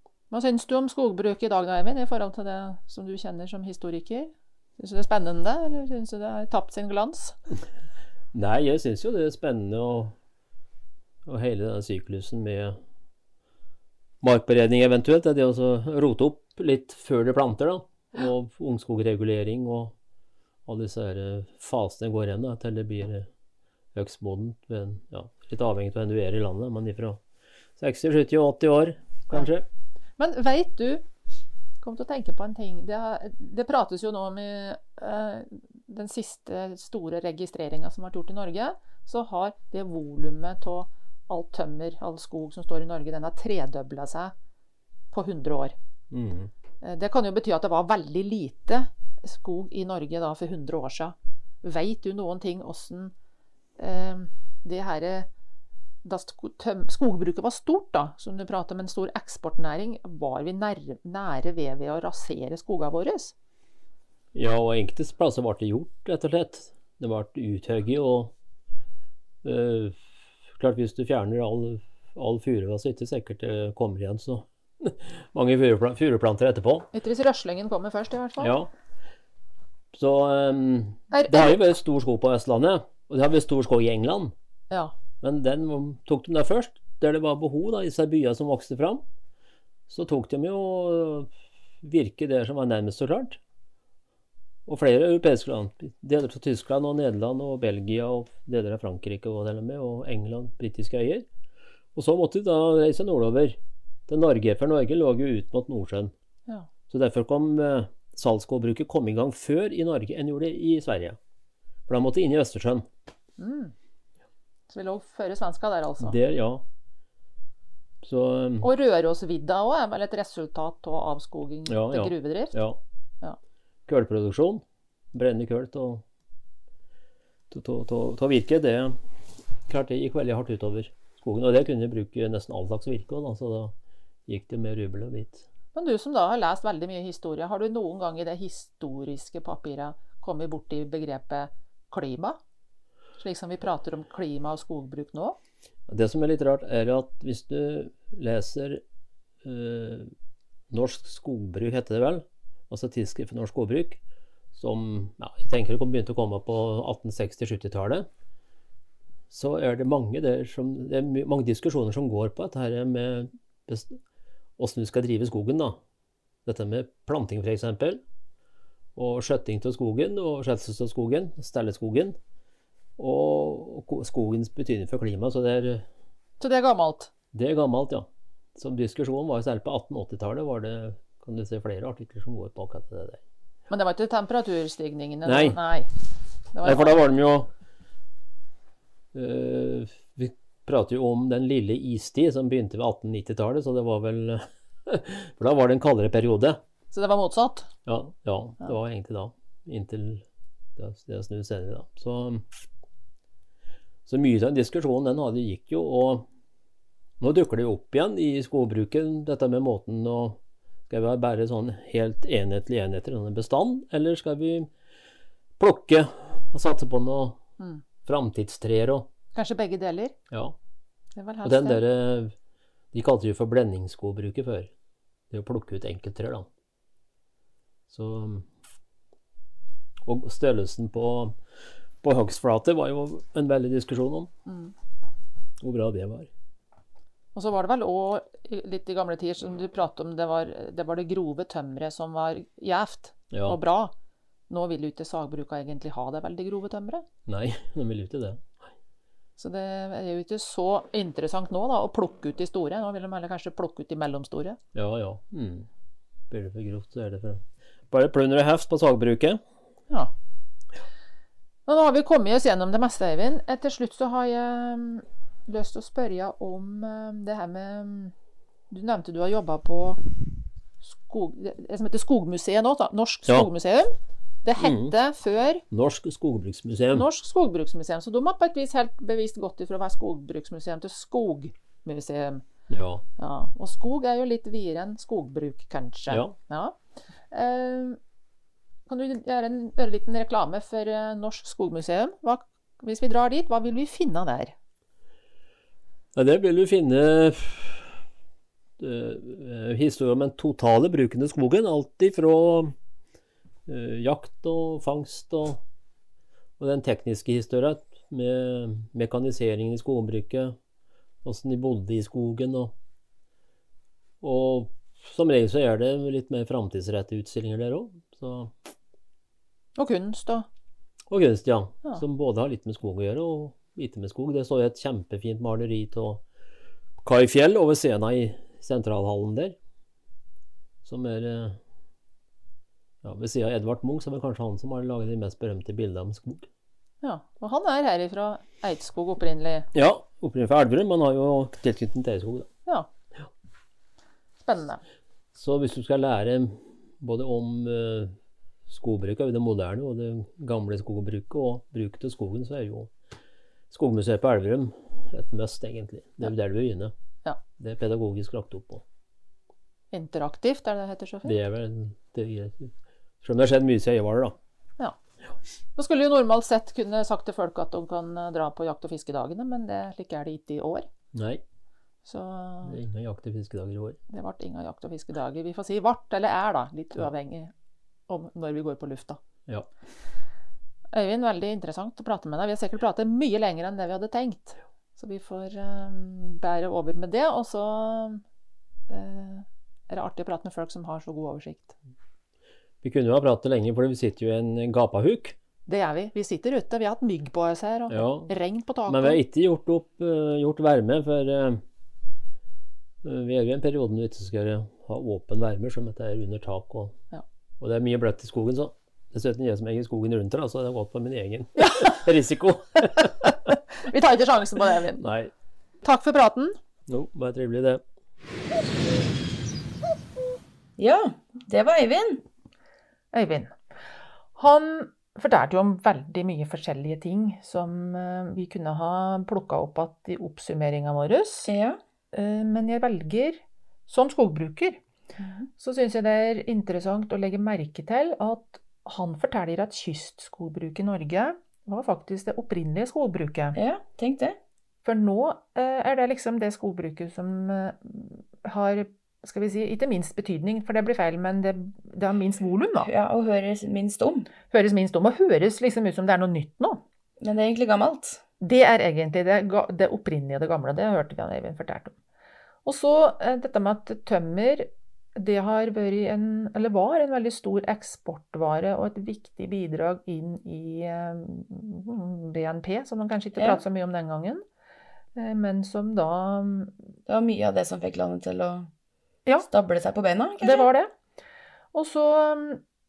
Hva syns du om skogbruk i dag, da, Eivind, i forhold til det som du kjenner som historiker? Syns du det er spennende, eller syns du det har tapt sin glans? Nei, jeg syns jo det er spennende og, og hele denne syklusen med markberedning eventuelt. Det er det å rote opp litt før det planter, da. Og ungskogregulering og alle disse her eh, fasene går igjen da, til det blir eh, høgstmodent. Ja, litt avhengig av hvem du er i landet, men ifra 60, 70 og 80 år, kanskje. Men veit du Kom til å tenke på en ting. Det, det prates jo nå om eh, den siste store registreringa som har vært gjort i Norge, så har det volumet av alt tømmer, all skog som står i Norge, den har tredobla seg på 100 år. Mhm. Eh, Det kan jo bety at det var veldig lite skog i Norge da for 100 år siden. Veit du noen ting åssen eh, det her Da skogbruket var stort, da, som du prater om, en stor eksportnæring, var vi nære, nære ved ved å rasere skogene våre? Ja, og enkelte plasser ble det gjort, rett og slett. Det ble uthugget og eh, Klart, hvis du fjerner all, all furua, så er det ikke sikkert det kommer igjen så mange furupla- furuplanter etterpå. Etter hvis røslingen kommer først, i hvert fall. Ja. Så um, det har jo vært stor skog på Østlandet, og det har vært stor skog i England. ja. Men den tok de der først, der det var behov da, i disse byene som vokste fram. Så tok de jo virke der som var nærmest så klart. Og flere europeiske land. Deler av Tyskland og Nederland og Belgia og deler av Frankrike og, med, og England, britiske øyer. Og så måtte de da reise nordover til Norge, for Norge lå jo ut mot Nordsjøen. Ja. Så derfor kom eh, salgskogbruket kom i gang før i Norge enn gjorde det i Sverige. For da måtte de inn i Østersjøen. Mm. Så vi lå før svenska der, altså. Der, ja. Så um, Og Rørosvidda òg er vel et resultat av avskoging Ja, til ja. gruvedrift? ja. Kullproduksjon. Brenne kull av virke. Det klart det gikk veldig hardt utover skogen. Og det kunne du bruke nesten all slags virke òg, så da gikk det med rubel og bit. Men du som da har lest veldig mye historie, har du noen gang i det historiske papiret kommet borti begrepet klima? Slik som vi prater om klima og skogbruk nå? Det som er litt rart, er at hvis du leser øh, Norsk skogbruk, heter det vel, altså tidsskrift for norsk skogbruk, som ja, jeg tenker det begynte å komme på 1860-70-tallet, så er det mange der som, det er mange diskusjoner som går på dette her med åssen du skal drive skogen. da. Dette med planting f.eks. Og skjøtting av skogen og skjøtsel av skogen. stelleskogen. Og og skogens betydning for klimaet. Så det er, Så det er gammelt. det er gammelt, ja. Så diskusjonen var jo særlig på 1880-tallet var det kan du se flere artikler som går på akkurat det der. Men det var ikke temperaturstigningene? Nei. Da. Nei. Det var Nei, for da var de jo uh, Vi prater jo om den lille istid som begynte ved 1890-tallet, så det var vel For da var det en kaldere periode. Så det var motsatt? Ja, ja det var egentlig da. Inntil det det snudde senere, da. Så, så mye av den diskusjonen den hadde, gikk jo, og nå dukker det jo opp igjen i skogbruket, dette med måten å Skal vi bære sånn helt enhetlige enheter, i en bestand, eller skal vi plukke og satse på noe Mm. framtidstrær og Kanskje begge deler? Ja. Det Og den derre De kalte det jo for blendingsskogbruket før. Det å plukke ut enkelttrær, da. Så Og størrelsen på, på hogstflate var jo en veldig diskusjon om. Mm. Hvor bra det var. Og så var det vel òg litt i gamle tider som du pratet om, det var det, var det grove tømmeret som var gjevt Ja. og bra. Nå vil jo ikke sagbruka egentlig ha det veldig grove tømmeret. Nei, de ville jo ikke det. Så det er jo ikke så interessant nå da, å plukke ut de store. Nå vil de heller kanskje plukke ut de mellomstore. Ja, ja. Mm. Blir det for grovt, så er det for Bare plunder og heft på sagbruket. Ja. Nå har vi kommet oss gjennom det meste, Eivind. Til slutt så har jeg lyst til å spørre om eh, det her med mm, Du nevnte du har jobba på skog, det som heter Skogmuseet nå, da. Norsk Ja. skogmuseum. Det Mhm. mm. før Norsk skogbruksmuseum. Norsk skogbruksmuseum. Så de har på et vis helt bevisst gått ifra å være skogbruksmuseum til skogmuseum. Ja. Ja, og skog er jo litt videre enn skogbruk, kanskje. Ja. Eh, kan du gjøre en ørliten reklame for eh, Norsk skogmuseum? Hva, hvis vi drar dit, hva vil vi finne der? Ja, det vil du finne uh, historier om den totale bruken av skogen. Alt ifra uh, jakt og fangst og, og den tekniske historien med mekaniseringen i skogbruket. Åssen de bodde i skogen. Og, og som regel så er det litt mer framtidsrettede utstillinger der òg. Og kunst da. Og kunst, ja. Ja. Som både har litt med skog å gjøre og lite med skog. Det står et kjempefint maleri av Kai Fjell over scenen i sentralhallen der. Som er eh, ja, Ved siden av Edvard Munch, som er kanskje han som har laget de mest berømte bildene om skog. Ja, og han er herifra Eidskog opprinnelig. Ja, opprinnelig fra Elverum, men har jo tilknytning til Eidskog. da. Ja. Spennende. Så hvis du skal lære både om uh, skogbruket, det moderne og det gamle skogbruket, og bruket av skogen, så er jo Skogmuseet på Elverum et must, egentlig. Det er der du begynner. Ja. Det er pedagogisk lagt opp på. Interaktivt, er det det heter så fint? Det er vel det, Selv om det har skjedd mye siden jeg var der, da. Ja. Nå skulle jo normalt sett kunne sagt til folk at de kan eh, dra på jakt- og fiskedagene, men det slik er det ikke i år. Nei, Så det er ingen jakt- og fiskedager i år. det ble ingen jakt- og fiskedager. Vi får si vart eller er, da. Litt uavhengig om når vi går på lufta. Ja. Øyvind, veldig interessant å prate med deg. Vi har sikkert pratet mye lenger enn det vi hadde tenkt. Så vi får eh, bære over med det. Og så uh, er det artig å prate med folk som har så god oversikt. Vi kunne jo ha pratet lenge, for vi sitter jo i en gapahuk. Det er vi. Vi sitter ute. Vi har hatt mygg på oss her, og Ja. regn på taket. Men vi har ikke gjort, opp, eh, gjort varme, for vi er jo i en periode når vi ikke skal ha åpen varme, som dette er under tak. Og, Ja. og det er mye bløtt i skogen, så. Dessuten jeg som eier skogen rundt her, så det har gått på min egen risiko. Vi tar ikke sjansen på det, Eivind. Nei, Takk for praten. jo, bare trivelig det. Ja, det var Eivind. Øyvind. Han fortalte jo om veldig mye forskjellige ting som eh, vi kunne ha plukka opp igjen i oppsummeringa vår. Ja. Eh, Men jeg velger, som skogbruker, Mhm. så syns jeg det er interessant å legge merke til at han forteller at kystskogbruket i Norge var faktisk det opprinnelige skogbruket. ja, tenk det. For nå eh, er det liksom det skogbruket som eh, har skal vi si, ikke minst betydning, for det blir feil, men det, det har minst volum, da. Ja, Og høres minst om. Høres minst om, og høres liksom ut som det er noe nytt nå. Men det er egentlig gammelt. Det er egentlig det, det opprinnelige, det gamle. Det hørte vi han Eivind fortalte om. Og så eh, dette med at tømmer det har vært en, eller var en veldig stor eksportvare og et viktig bidrag inn i eh, BNP, som man kanskje ikke pratet så mye om den gangen. Eh, Men som da Det var mye av det som fikk landet til å Ja. stable seg på beina. kanskje? Det var det. Og så um,